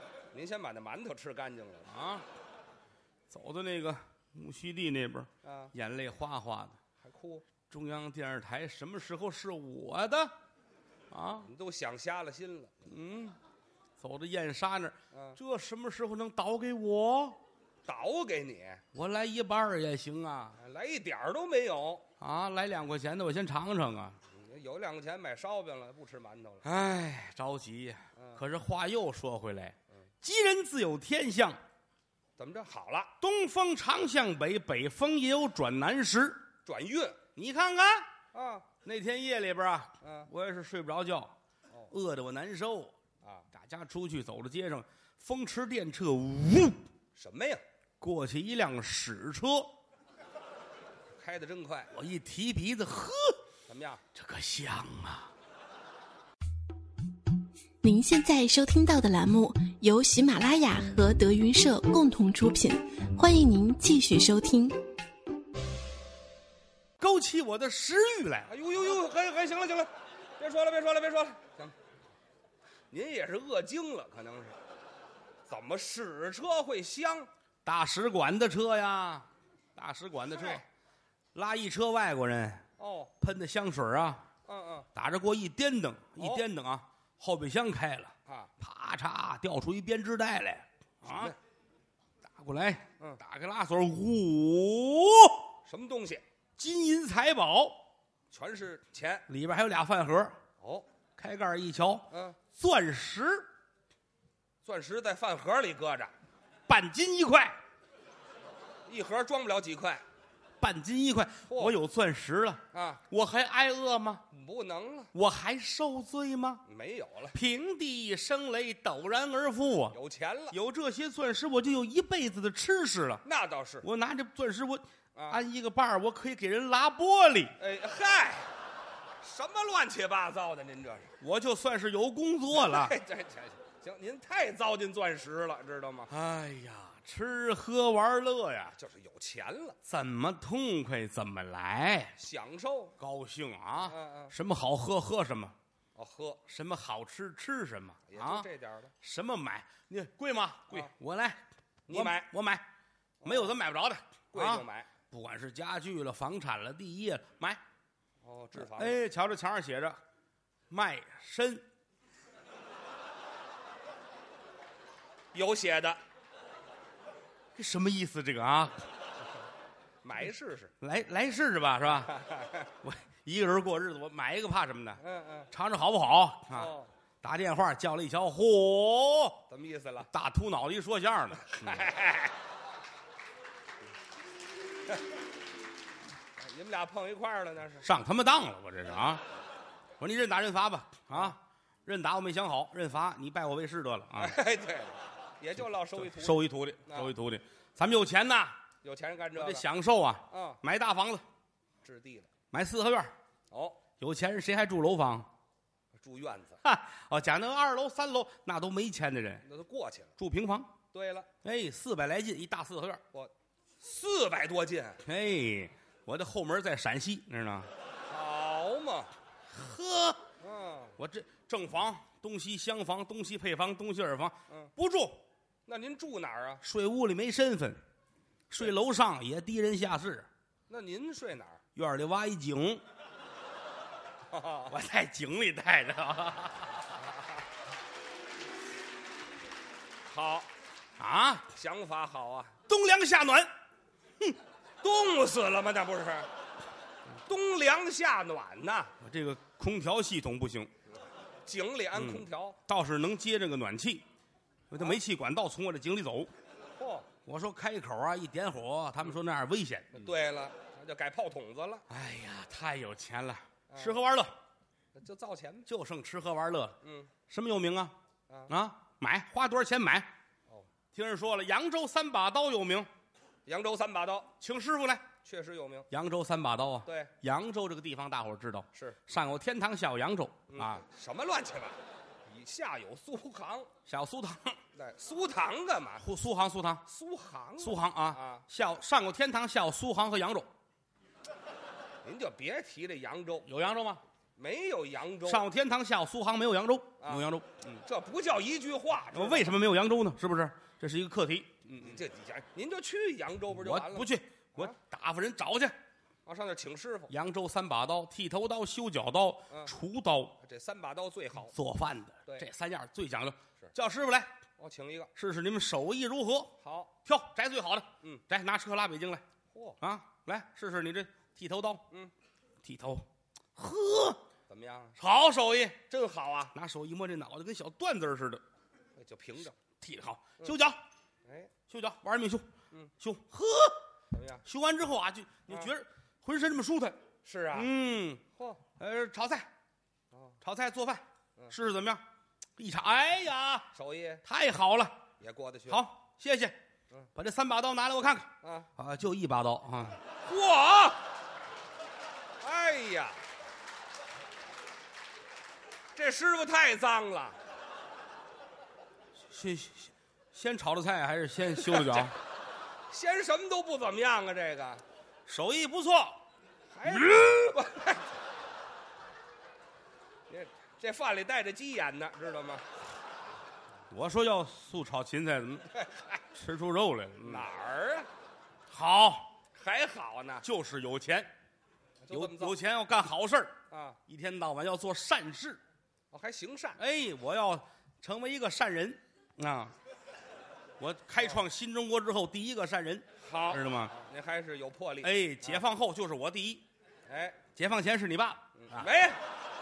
您先把那馒头吃干净了啊，走到那个木樨地那边儿，啊，眼泪哗哗的。还哭，中央电视台什么时候是我的？啊，你都想瞎了心了。嗯，走到燕莎那儿，嗯，这什么时候能倒给我？倒给你，我来一半儿也行啊！来一点儿都没有。啊，来两块钱的，我先尝尝啊！有两块钱买烧饼了，不吃馒头了。哎，着急呀、嗯，可是话又说回来，吉人自有天相，怎么着？好了，东风常向北，北风也有转南时。转运你看看啊，那天夜里边啊，嗯我也是睡不着觉，饿得我难受。啊，大家出去走到街上，风驰电掣，呜，什么呀？过去一辆屎车，开的真快，我一提鼻子，呵，怎么样？这可香啊！您现在收听到的栏目由喜马拉雅和德云社共同出品，欢迎您继续收听。勾起我的食欲来了。哎呦呦呦，还还行了行了，别说了别说了别说了，行。您也是饿精了，可能是。怎么使车会香？大使馆的车呀，大使馆的车嗨，拉一车外国人，哦，喷的香水啊，嗯打着锅一颠蹬，一哦颠蹬啊，后备箱开了，嗯啊，啪嚓掉出一编织袋来，啊什么呀，打过来，嗯打开拉锁，呜，什么东西？金银财宝，全是钱。里边还有俩饭盒，哦，开盖一瞧，嗯、钻石钻石在饭盒里搁着，半斤一块，一盒装不了几块半斤一块，嚯我有钻石了，啊，我还挨饿吗？不能了，我还受罪吗？没有了，平地一声雷，陡然而富啊！有钱了，有这些钻石，我就有一辈子的吃食了。那倒是。我拿这钻石，我啊安一个把儿，我可以给人拉玻璃。哎嗨，什么乱七八糟的？您这是我就算是有工作了哎。 这这行，您太糟践钻石了，知道吗？哎呀，吃喝玩乐呀，就是有钱了，怎么痛快怎么来，享受高兴啊！嗯嗯什么好喝喝什么，哦，喝什么好吃吃什么也就啊？这点儿了。什么买？你贵吗？贵，啊我来。你我买，我买，没有咱买不着的。贵啊就买。不管是家具了、房产了、地业了，买。哦，脂肪。哎，瞧这墙上写着“卖身有写的，”，这什么意思？这个啊，买试试。来来世是吧？是 吧？我一个人过日子，我买一个怕什么呢？嗯嗯。尝尝好不好啊？哦，打电话叫了一瞧，嚯，怎么意思了？大秃脑袋一说相声的，哎你们俩碰一块儿了那是？ 上他妈当了，我这是啊！我说你认打认罚吧，啊，认打我没想好，认罚你拜我为师得了 啊！哎，对，也就落收一徒弟。收一徒弟，啊收一徒弟，咱们有钱呐，有钱人干这我得个，享受啊！嗯，买大房子，置地了。买四合院，哦，有钱人谁还住楼房？ 住院子，哈，哦，讲那个二楼、三楼那都没钱的人那都过去了。住平房，对了，哎，四百来进一大四合院，我四百多斤，哎，我的后门在陕西，你知道吗？好嘛，呵，嗯，我这正房、东西厢房、东西配房、东西耳房，嗯不住，那您住哪儿啊？睡屋里没身份，睡楼上也低人下士，那您睡哪儿？院里挖一井，我在井里待着好， 啊，想法好啊，冬凉夏暖，冻死了吗？那不是，冬凉夏暖呐，我这个空调系统不行，井里安空调，倒是能接这个暖气，我这煤气管道从我这井里走。嚯、我说开口啊，一点火，他们说那样危险。对了，那就改炮筒子了，哎呀，太有钱了，吃喝玩乐那就造钱呗。就剩吃喝玩乐了。嗯，什么有名啊？啊啊，买花多少钱买？哦，听人说了，扬州三把刀有名，扬州三把刀请师傅来。确实有名，扬州三把刀啊，对，扬州这个地方大伙儿知道，是、上有天堂，下有扬州嗯啊，，什么乱七八，以下有苏杭，下有苏塘，那苏杭干嘛？ 苏苏杭苏塘苏杭啊，苏杭啊啊，下有上有天堂，下有苏杭和扬州，您就别提这扬州，有扬州吗？没有扬州，上有天堂，下有苏杭，没有扬州，啊没有扬州。这不叫一句话。知道吗为什么没有扬州呢？是不是？这是一个课题。嗯，这您就去扬州不就我完了吗？不去，我啊打发人找去。啊，上那儿请师傅，扬州三把刀：剃头刀、修脚刀、嗯厨刀。这三把刀最好。做饭的，哦对这三样最讲究是。叫师傅来我请一个试试你们手艺如何，好，挑摘最好的。嗯，摘拿车拉北京来嚯，啊，来试试你这剃头刀。嗯，剃头，呵，怎么样？啊好手艺，真好啊！拿手一摸这脑袋跟小段子儿似的，哎就平整。剃得好，修脚，哎，修脚，玩命修，嗯，修，呵，怎么样？修完之后啊，就你啊觉得浑身这么舒坦，是啊，嗯，嚯，呃，炒菜哦，炒菜做饭，嗯试试怎么样？一尝，哎呀，手艺太好了，也过得去。好，谢谢嗯，把这三把刀拿来我看看，啊，啊，就一把刀啊，嚯！哎呀，这师傅太脏了，先先先炒的菜还是先修的脚？嫌什么都不怎么样啊！这个 手艺不错，还是不，嗯 这这饭里带着鸡眼呢，知道吗？我说要素炒芹菜，怎么吃出肉来了？嗯哪儿啊？ 好，还好呢，就是有钱，就有这么有脏钱要干好事儿，啊！一天到晚要做善事。我哦还行善，哎，我要成为一个善人啊！我开创新中国之后第一个善人，好知道吗？您还是有魄力。哎，解放后就是我第一，哎，解放前是你爸爸啊，没，